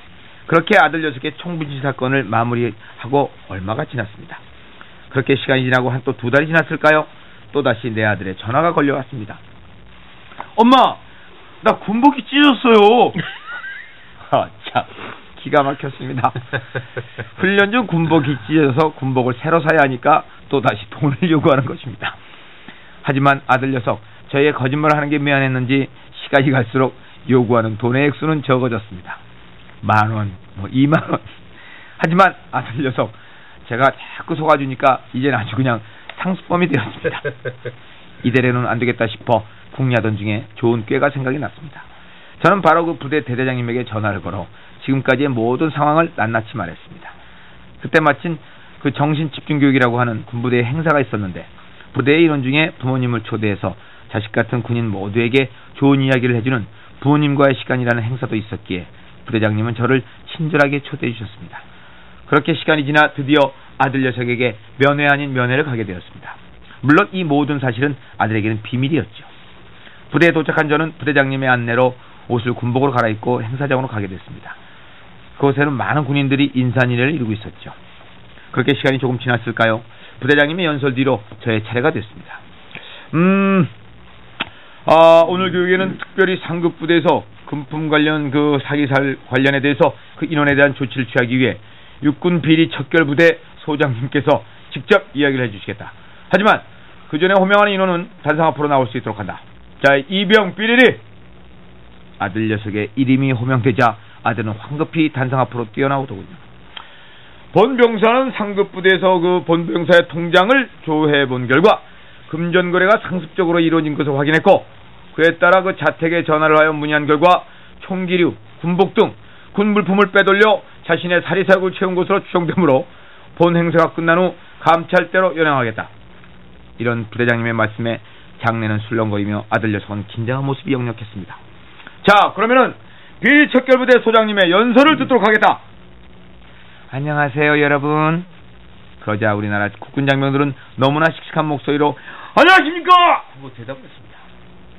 그렇게 아들 녀석의 총분진 사건을 마무리하고 얼마가 지났습니다. 그렇게 시간이 지나고 한 또 두 달이 지났을까요? 또다시 내 아들의 전화가 걸려왔습니다. 엄마 나 군복이 찢었어요. 아, 참 기가 막혔습니다. 훈련 중 군복이 찢어져서 군복을 새로 사야 하니까 또다시 돈을 요구하는 것입니다. 하지만 아들 녀석 저희의 거짓말을 하는 게 미안했는지 시간이 갈수록 요구하는 돈의 액수는 적어졌습니다. 만 원, 뭐 이만 원. 하지만 아들 녀석 제가 자꾸 속아주니까 이젠 아주 그냥 상수범이 되었습니다. 이대로는 안 되겠다 싶어 궁리하던 중에 좋은 꾀가 생각이 났습니다. 저는 바로 그 부대 대대장님에게 전화를 걸어 지금까지의 모든 상황을 낱낱이 말했습니다. 그때 마침 그 정신집중교육이라고 하는 군부대의 행사가 있었는데 부대의 일원 중에 부모님을 초대해서 자식 같은 군인 모두에게 좋은 이야기를 해주는 부모님과의 시간이라는 행사도 있었기에 부대장님은 저를 친절하게 초대해 주셨습니다. 그렇게 시간이 지나 드디어 아들 녀석에게 면회 아닌 면회를 가게 되었습니다. 물론 이 모든 사실은 아들에게는 비밀이었죠. 부대에 도착한 저는 부대장님의 안내로 옷을 군복으로 갈아입고 행사장으로 가게 됐습니다. 그곳에는 많은 군인들이 인산인해를 이루고 있었죠. 그렇게 시간이 조금 지났을까요? 부대장님의 연설 뒤로 저의 차례가 됐습니다. 음, 아, 오늘 교육에는 특별히 상급 부대에서 금품 관련 그 사기살 관련에 대해서 그 인원에 대한 조치를 취하기 위해 육군 비리 척결 부대 소장님께서 직접 이야기를 해주시겠다. 하지만 그 전에 호명하는 인원은 단상 앞으로 나올 수 있도록 한다. 자, 이병 삐리리. 아들 녀석의 이름이 호명되자 아들은 황급히 단상 앞으로 뛰어나오더군요. 본병사는 상급 부대에서 그 본병사의 통장을 조회해 본 결과 금전 거래가 상습적으로 이루어진 것을 확인했고 그에 따라 그 자택에 전화를 하여 문의한 결과 총기류, 군복 등 군 물품을 빼돌려 자신의 사리사욕을 채운 것으로 추정되므로 본 행사가 끝난 후 감찰대로 연행하겠다. 이런 부대장님의 말씀에 장례는 술렁거리며 아들 녀석은 긴장한 모습이 역력했습니다. 자, 그러면은 비리 척결부대 소장님의 연설을 듣도록 하겠다. 안녕하세요, 여러분. 그러자 우리나라 국군 장병들은 너무나 씩씩한 목소리로 안녕하십니까 하고 대답했습니다.